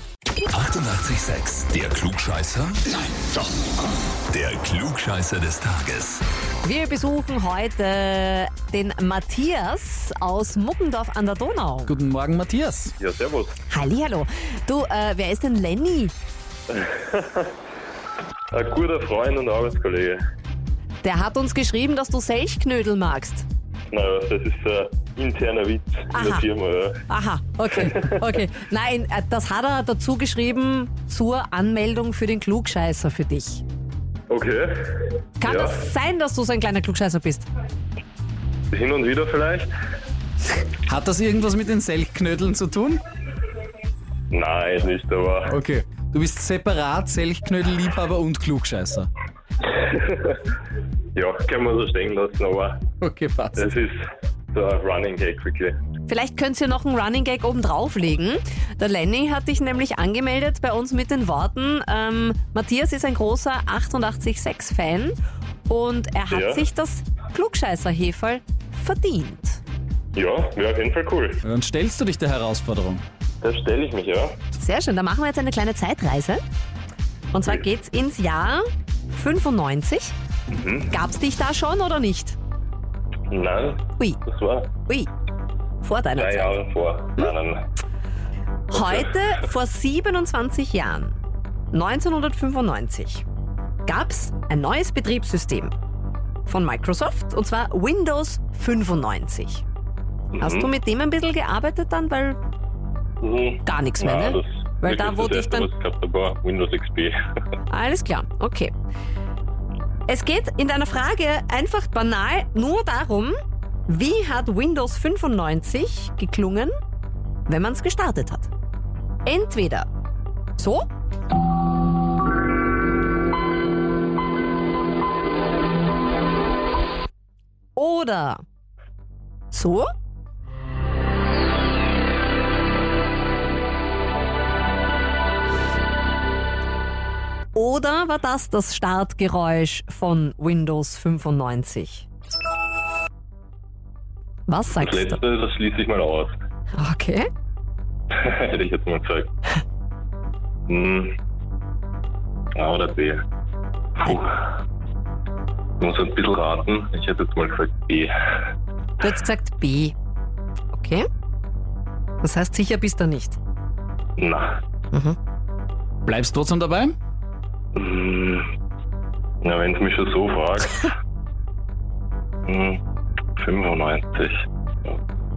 88,6. Der Klugscheißer? Nein, doch. Der Klugscheißer des Tages. Wir besuchen heute den Matthias aus Muckendorf an der Donau. Guten Morgen, Matthias. Ja, servus. Hallihallo. Du, äh, wer ist denn Lenny? Ein guter Freund und Arbeitskollege. Der hat uns geschrieben, dass du Selchknödel magst. Naja, das ist ein interner Witz in der Aha. Firma. Ja. Aha, okay, okay. Nein, äh, das hat er dazu geschrieben zur Anmeldung für den Klugscheißer für dich. Okay. Kann ja. das sein, dass du so ein kleiner Klugscheißer bist? Hin und wieder vielleicht? Hat das irgendwas mit den Selchknödeln zu tun? Nein, nicht, aber Okay. Du bist separat Selchknödel-Liebhaber und Klugscheißer. ja, kann man so stehen lassen, aber Okay, passt. das ist der Running Gag wirklich. Vielleicht könnt ihr noch einen Running Gag oben drauflegen. Der Lenny hat dich nämlich angemeldet bei uns mit den Worten, ähm, Matthias ist ein großer 886-Fan und er hat Ja. sich das Klugscheißer-Heferl verdient. Ja, wäre auf jeden Fall cool. Dann stellst du dich der Herausforderung. Da stelle ich mich, ja. Sehr schön, da machen wir jetzt eine kleine Zeitreise. Und zwar geht's ins Jahr 95. Gab's dich da schon oder nicht? Nein, Ui, das war ui, vor deiner drei Zeit. Jahre vor. Hm? Nein, nein, nein. Heute vor 27 Jahren, 1995, gab es ein neues Betriebssystem von Microsoft und zwar Windows 95. Hast du mit dem ein bisschen gearbeitet dann? Weil Mhm. gar nichts mehr, Nein, ne? das Weil da wirklich wurde das ich erste, dann- was ich gehabt habe, war Windows XP. Alles klar, okay. Es geht in deiner Frage einfach banal nur darum, wie hat Windows 95 geklungen, wenn man es gestartet hat? Entweder so oder so oder war das das Startgeräusch von Windows 95? Was Das sagst du? letzte, das schließe ich mal aus. Okay. Hätte ich jetzt mal gesagt. Hm. A oder B? Puh. Ich muss ein bisschen raten. Ich hätte jetzt mal gesagt B. Du hast gesagt B. Okay. Das heißt, sicher bist du nicht. Na. Bleibst trotzdem dabei? Hm. Na, wenn du mich schon so fragst. hm. 95. Ja.